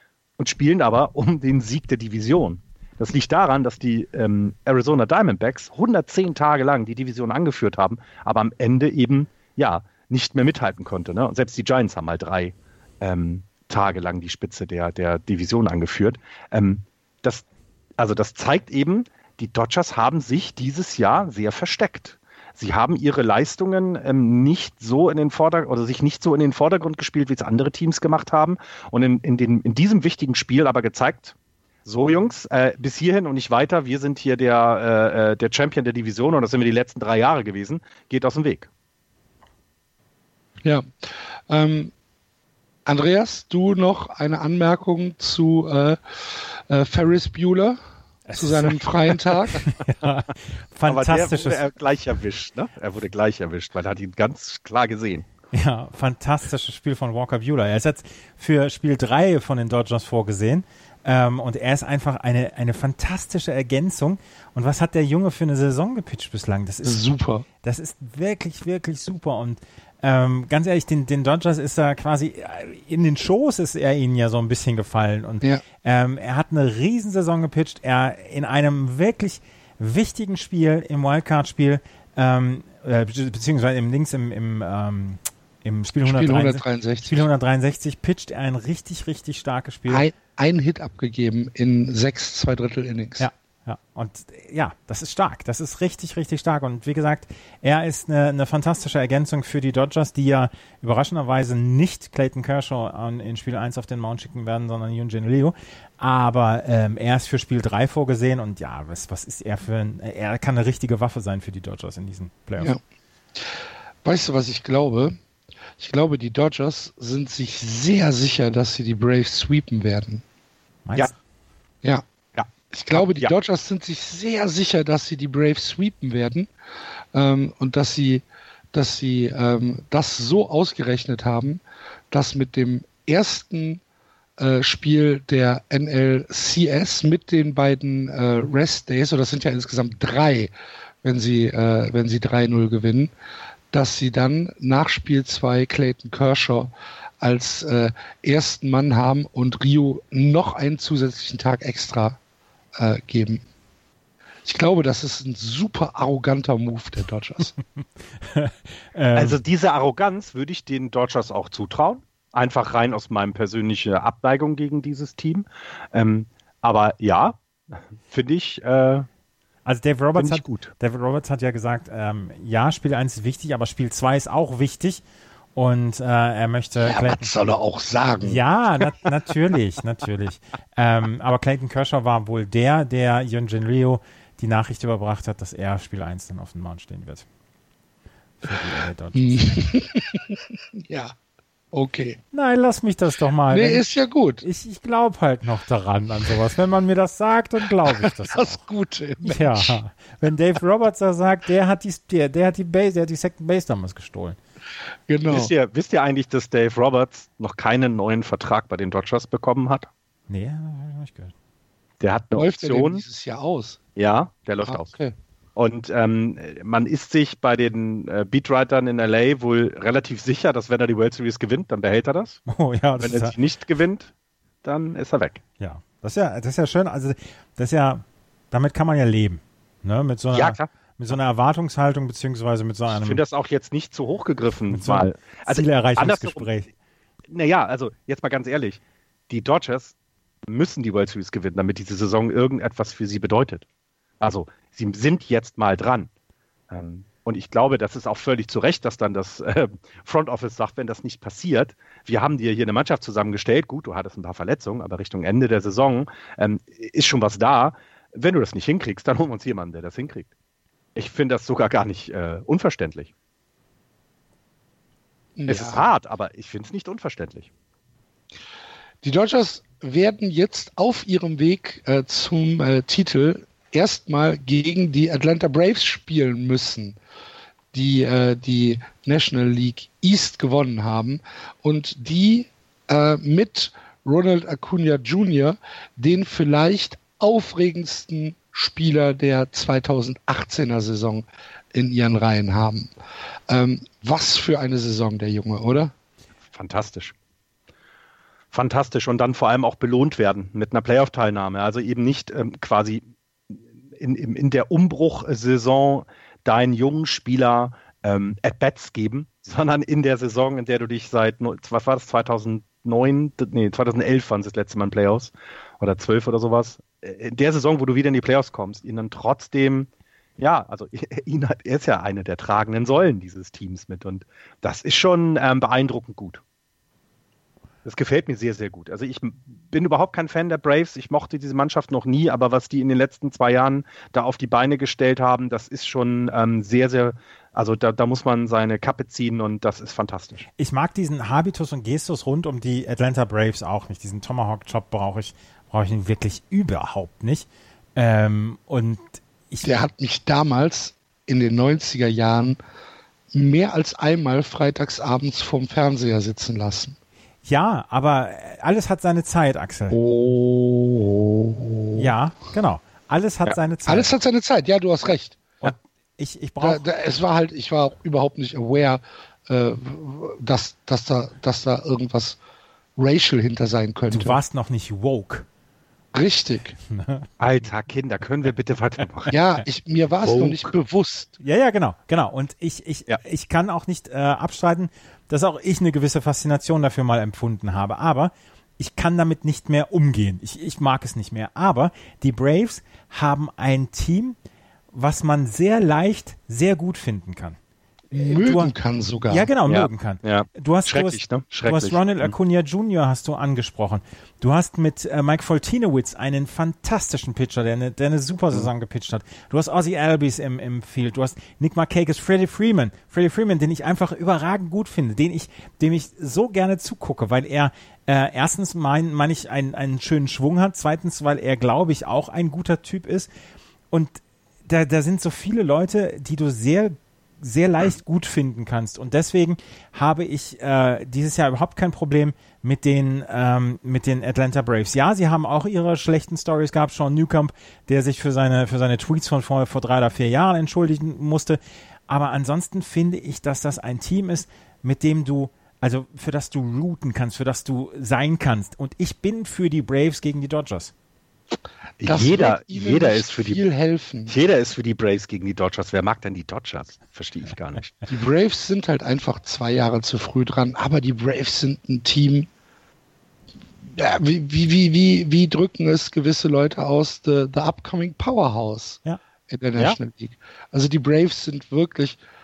und spielen aber um den Sieg der Division. Das liegt daran, dass die ähm, Arizona Diamondbacks 110 Tage lang die Division angeführt haben, aber am Ende eben ja nicht mehr mithalten konnte. Ne? Und selbst die Giants haben mal drei ähm, tagelang die Spitze der, der Division angeführt. Ähm, das, also das zeigt eben, die Dodgers haben sich dieses Jahr sehr versteckt. Sie haben ihre Leistungen ähm, nicht so in den Vordergrund oder sich nicht so in den Vordergrund gespielt, wie es andere Teams gemacht haben. Und in, in, den, in diesem wichtigen Spiel aber gezeigt, so Jungs, äh, bis hierhin und nicht weiter. Wir sind hier der, äh, äh der Champion der Division und das sind wir die letzten drei Jahre gewesen. Geht aus dem Weg. Ja, ähm, Andreas, du noch eine Anmerkung zu äh, äh, Ferris Bueller? zu seinem freien Tag. ja, fantastisches. Aber der wurde gleich erwischt, ne? Er wurde gleich erwischt, weil er hat ihn ganz klar gesehen. Ja, fantastisches Spiel von Walker Bueller. Er ist jetzt für Spiel 3 von den Dodgers vorgesehen. Ähm, und er ist einfach eine, eine fantastische Ergänzung. Und was hat der Junge für eine Saison gepitcht bislang? Das ist super. Das ist wirklich, wirklich super. Und ähm, ganz ehrlich, den, den Dodgers ist er quasi in den Schoß ist er ihnen ja so ein bisschen gefallen. Und Ja. ähm, er hat eine Riesensaison gepitcht. Er in einem wirklich wichtigen Spiel, im Wildcard-Spiel, ähm, äh, be- beziehungsweise im Links im, im, ähm, im Spiel, Spiel 163, 163. Spiel 163 pitcht er ein richtig, richtig starkes Spiel. Ein, ein Hit abgegeben in sechs, zwei Drittel Innings. Ja, ja. Und ja, das ist stark. Das ist richtig, richtig stark. Und wie gesagt, er ist eine, eine fantastische Ergänzung für die Dodgers, die ja überraschenderweise nicht Clayton Kershaw an, in Spiel 1 auf den Mount schicken werden, sondern Yunjin Leo. Aber ähm, er ist für Spiel 3 vorgesehen und ja, was, was ist er für ein, er kann eine richtige Waffe sein für die Dodgers in diesen Playoffs. Ja. Weißt du, was ich glaube? Ich glaube, die Dodgers sind sich sehr sicher, dass sie die Braves sweepen werden. Meinst Ja. Ja. Ich glaube, die Ja. Dodgers sind sich sehr sicher, dass sie die Braves sweepen werden ähm, und dass sie, dass sie ähm, das so ausgerechnet haben, dass mit dem ersten äh, Spiel der NLCS mit den beiden äh, Rest Days, oder das sind ja insgesamt drei, wenn sie, äh, wenn sie 3-0 gewinnen, dass sie dann nach Spiel 2 Clayton Kershaw als äh, ersten Mann haben und Rio noch einen zusätzlichen Tag extra äh, geben. Ich glaube, das ist ein super arroganter Move der Dodgers. Ähm, Also diese Arroganz würde ich den Dodgers auch zutrauen. Einfach rein aus meinem persönlichen Abneigung gegen dieses Team. Ähm, aber ja, finde ich, äh, also Dave Roberts hat gut. David Roberts hat ja gesagt, ähm, ja, Spiel 1 ist wichtig, aber Spiel 2 ist auch wichtig. Und äh, er möchte ja, Clayton, was soll er auch sagen? Ja, na natürlich, natürlich. Ähm, aber Clayton Kershaw war wohl der, der Yunjin Ryu die Nachricht überbracht hat, dass er Spiel 1 dann auf dem Mount stehen wird. Für die. Ja, okay. Nein, lass mich das doch mal. Nee, ist ja gut. ich ich glaube halt noch daran, an sowas. Wenn man mir das sagt, dann glaube ich das. Das Gute. im Ja, wenn Dave Roberts da sagt, der hat die, der, der hat die Base, der hat die Second Base damals gestohlen. Genau. Wisst, ihr, wisst ihr eigentlich, dass Dave Roberts noch keinen neuen Vertrag bei den Dodgers bekommen hat? Nee, hab ich noch nicht gehört. Der hat eine Läuft er denn Option. dieses Jahr aus? Ja, der läuft Ah, aus. okay. Und ähm, man ist sich bei den äh, Beatwritern in LA wohl relativ sicher, dass wenn er die World Series gewinnt, dann behält er das. Oh ja, das Wenn er ja, sie nicht gewinnt, dann ist er weg. ja. Das ist ja, das ist ja schön. Also das ist ja, damit kann man ja leben. Ne? Mit so einer, Ja, klar. Mit so einer Erwartungshaltung beziehungsweise mit so Ich einem finde das auch jetzt nicht zu hoch gegriffen. mit so einem also Zielerreichungsgespräch. Naja, also jetzt mal ganz ehrlich, die Dodgers müssen die World Series gewinnen, damit diese Saison irgendetwas für sie bedeutet. Also sie sind jetzt mal dran. Ähm, und ich glaube, das ist auch völlig zu Recht, dass dann das äh, Front Office sagt, wenn das nicht passiert, wir haben dir hier eine Mannschaft zusammengestellt, gut, du hattest ein paar Verletzungen, aber Richtung Ende der Saison ähm, ist schon was da. Wenn du das nicht hinkriegst, dann holen wir uns jemanden, der das hinkriegt. Ich finde das sogar gar nicht äh, unverständlich. Es Ja. ist hart, aber ich finde es nicht unverständlich. Die Dodgers werden jetzt auf ihrem Weg äh, zum äh, Titel erstmal gegen die Atlanta Braves spielen müssen, die äh, die National League East gewonnen haben und die äh, mit Ronald Acuna Jr. den vielleicht aufregendsten Spieler der 2018er Saison in ihren Reihen haben. Ähm, was für eine Saison der Junge, oder? Fantastisch. Fantastisch und dann vor allem auch belohnt werden mit einer Playoff-Teilnahme. Also eben nicht ähm, quasi in, in, in der Umbruchsaison deinen jungen Spieler ähm, At-Bats geben, sondern in der Saison, in der du dich seit, was war das, 2009, nee, 2011 waren es das letzte Mal in Playoffs oder 12 oder sowas. Äh, In der Saison, wo du wieder in die Playoffs kommst, ihn dann trotzdem, ja, also ihn hat, er ist ja eine der tragenden Säulen dieses Teams mit und das ist schon ähm, beeindruckend gut. Das gefällt mir sehr, sehr gut. Also ich bin überhaupt kein Fan der Braves. Ich mochte diese Mannschaft noch nie, aber was die in den letzten zwei Jahren da auf die Beine gestellt haben, das ist schon ähm, sehr, sehr, also da, da muss man seine Kappe ziehen und das ist fantastisch. Ich mag diesen Habitus und Gestus rund um die Atlanta Braves auch nicht. Diesen Tomahawk-Chop brauche ich, brauche ich ihn wirklich überhaupt nicht. Ähm, und ich, Der hat mich damals in den 90er Jahren mehr als einmal freitagsabends vorm Fernseher sitzen lassen. Ja, aber alles hat seine Zeit, Axel. Oh. Ja, genau. Alles hat Ja. seine Zeit. Alles hat seine Zeit, ja, du hast recht. Und ich, ich brauche. da, es war halt, ich war überhaupt nicht aware, äh, dass, dass, da, dass da irgendwas racial hinter sein könnte. Du warst noch nicht woke. Richtig. Alter, Kinder, können wir bitte weitermachen? Ja, ich, mir war es noch nicht bewusst. Ja, ja, genau, genau. Und ich, ich, Ja. ich kann auch nicht äh, abstreiten, dass auch ich eine gewisse Faszination dafür mal empfunden habe. Aber ich kann damit nicht mehr umgehen. Ich, ich mag es nicht mehr. Aber die Braves haben ein Team, was man sehr leicht, sehr gut finden kann. Mögen kann sogar. Ja, genau, Ja. mögen kann. Ja. Du hast, Schrecklich, du ne? hast, du hast Schrecklich. Ronald Mhm. Acuna Jr. hast du angesprochen. Du hast mit äh, Mike Foltinowitz einen fantastischen Pitcher, der eine, der eine super Mhm. Saison gepitcht hat. Du hast Ozzy Albies im, im Field. Du hast Nick Markakis, Freddie Freeman. Freddie Freeman, den ich einfach überragend gut finde, den ich, dem ich so gerne zugucke, weil er äh, erstens mein, mein ich einen, einen schönen Schwung hat, zweitens, weil er, glaube ich, auch ein guter Typ ist. Und da, da sind so viele Leute, die du sehr sehr leicht gut finden kannst. Und deswegen habe ich äh, dieses Jahr überhaupt kein Problem mit den, ähm, mit den Atlanta Braves. Ja, sie haben auch ihre schlechten Stories gehabt. Sean Newcomb, der sich für seine, für seine Tweets von vor, vor drei oder vier Jahren entschuldigen musste. Aber ansonsten finde ich, dass das ein Team ist, mit dem du, also für das du routen kannst, für das du sein kannst. Und ich bin für die Braves gegen die Dodgers. Das jeder jeder ist für die helfen. jeder ist für die Braves gegen die Dodgers. Wer mag denn die Dodgers? Verstehe ich gar nicht. Die Braves sind halt einfach zwei Jahre zu früh dran, aber die Braves sind ein Team. Ja, wie, wie, wie, wie, wie drücken es gewisse Leute aus? The, the upcoming Powerhouse Ja. in der National League. Also die Braves sind wirklich